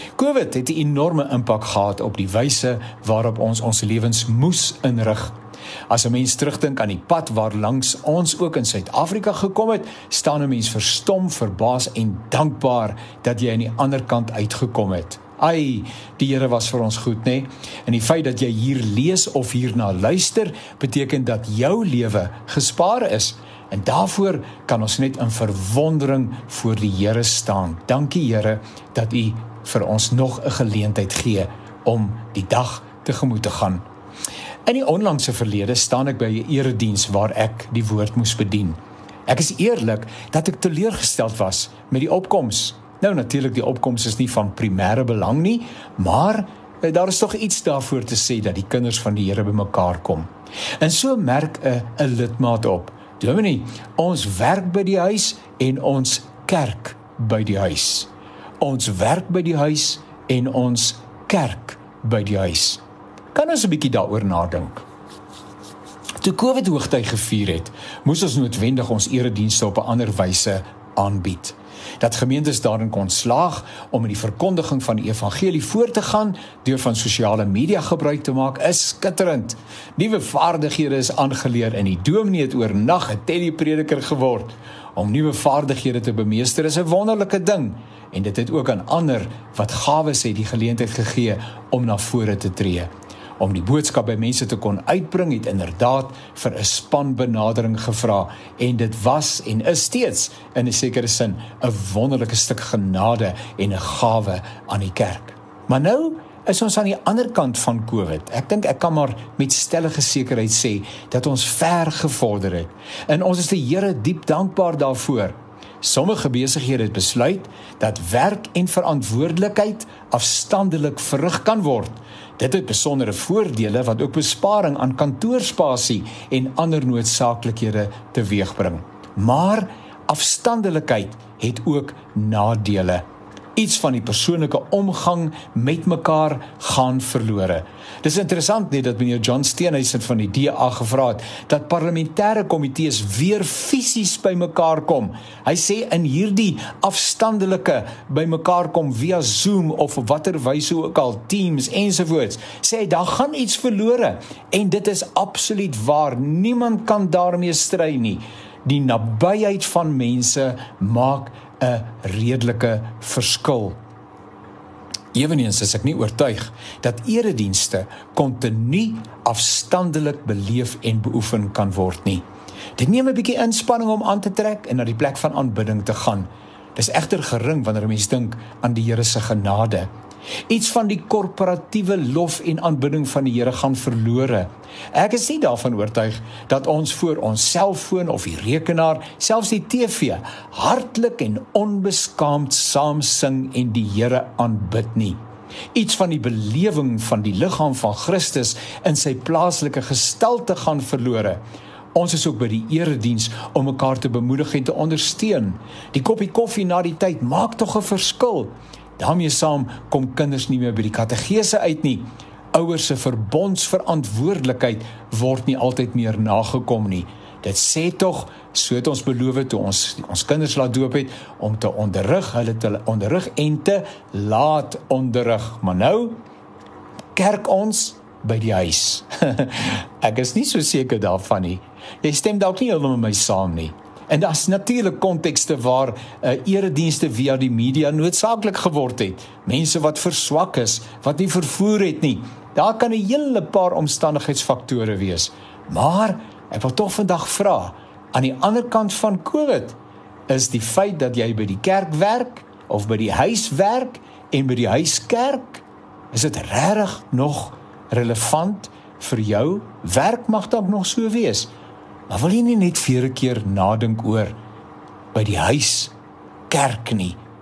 COVID het 'n enorme impak gehad op die wyse waarop ons ons lewens moes inrig. As 'n mens terugdink aan die pad waar langs ons ook in Suid-Afrika gekom het, staan 'n mens verstom, verbaas en dankbaar dat jy aan die ander kant uitgekom het. Ai, die Here was vir ons goed, nê? Nee? En die feit dat jy hier lees of hierna luister, beteken dat jou lewe gespaar is. En daarvoor kan ons net in verwondering voor die Here staan. Dankie Here dat U vir ons nog 'n geleentheid gee om die dag tegemoet te gaan. In die onlangse verlede staan ek by 'n erediens waar ek die woord moes bedien. Ek is eerlik dat ek teleurgesteld was met die opkoms. Nou natuurlik die opkoms is nie van primêre belang nie, maar eh, daar is tog iets daarvoor te sê dat die kinders van die Here bymekaar kom. En so merk 'n 'n lidmaat op. Dominee, ons werk by die huis en ons kerk by die huis ons werk by die huis en ons kerk by die huis. Kan ons 'n bietjie daaroor nadink? Toe COVID hoogtyd gevier het, moes ons noodwendig ons eredienste op 'n ander wyse aanbied. Dat gemeentes daarin kon slaag om in die verkondiging van die evangelie voort te gaan deur van sosiale media gebruik te maak, is skitterend. Nuwe vaardighede is aangeleer en die dominee het oornag 'n teleprediker geword. Om nuwe vaardighede te bemeester is 'n wonderlike ding. En dit het ook aan ander wat gawes het die geleentheid gegee om na vore te tree. Om die boodskap by mense te kon uitbring het inderdaad vir 'n span benadering gevra. En dit was en is steeds in 'n sekere sin 'n wonderlike stuk genade en 'n gawe aan die kerk. Maar nou is ons aan die ander kant van Covid. Ek dink ek kan maar met stellige sekerheid sê dat ons ver gevorder het. En ons is die Here diep dankbaar daarvoor. Sommige besighede het besluit dat werk en verantwoordelikheid afstandelik verrig kan word. Dit het besondere voordele wat ook besparing aan kantoorspasie en ander noodsaaklikhede teweegbring. Maar afstandelikheid het ook nadele iets van die persoonlike omgang met mekaar gaan verlore. Dis interessant net dat meneer John Steenhuisen van die DA gevra het dat parlementêre komitees weer fisies bymekaar kom. Hy sê in hierdie afstandelike bymekaar kom via Zoom of watter wyse ook al Teams ensovoorts. Sê hy daar gaan iets verlore en dit is absoluut waar. Niemand kan daarmee stry nie. Die nabyheid van mense maak 'n redelike verskil. Eweneens is ek nie oortuig dat eredienste kontinu afstandelik beleef en beoefen kan word nie. Dit neem 'n bietjie inspanning om aan te trek en na die plek van aanbidding te gaan. Dis egter gering wanneer 'n mens dink aan die Here se genade Iets van die korporatiewe lof en aanbidding van die Here gaan verlore. Ek is nie daarvan oortuig dat ons voor ons selfoon of die rekenaar, selfs die TV, hartlik en onbeskaamd saam sing en die Here aanbid nie. Iets van die belewing van die liggaam van Christus in sy plaaslike gestalte gaan verlore. Ons is ook by die erediens om mekaar te bemoedig en te ondersteun. Die koppie koffie na die tyd maak tog 'n verskil daarmee saam kom kinders nie meer by die kategese uit nie. Ouers se verbondsverantwoordelikheid word nie altyd meer nagekom nie. Dit sê tog so het ons beloof toe ons ons kinders laat doop het om te onderrig, hulle te onderrig en te laat onderrig. Maar nou kerk ons by die huis. ek is nie so seker daarvan nie. Jy stem dalk nie heeltemal met my saam nie. En daar's natuurlik kontekste waar uh, eredienste via die media noodsaaklik geword het. Mense wat verswak is, wat nie vervoer het nie. Daar kan 'n hele paar omstandigheidsfaktore wees. Maar ek wil tog vandag vra, aan die ander kant van COVID, is die feit dat jy by die kerk werk of by die huis werk en by die huiskerk, is dit regtig nog relevant vir jou? Werk mag dalk nog so wees. Maar wil jy nie net vir 'n keer nadink oor by die huis kerk nie?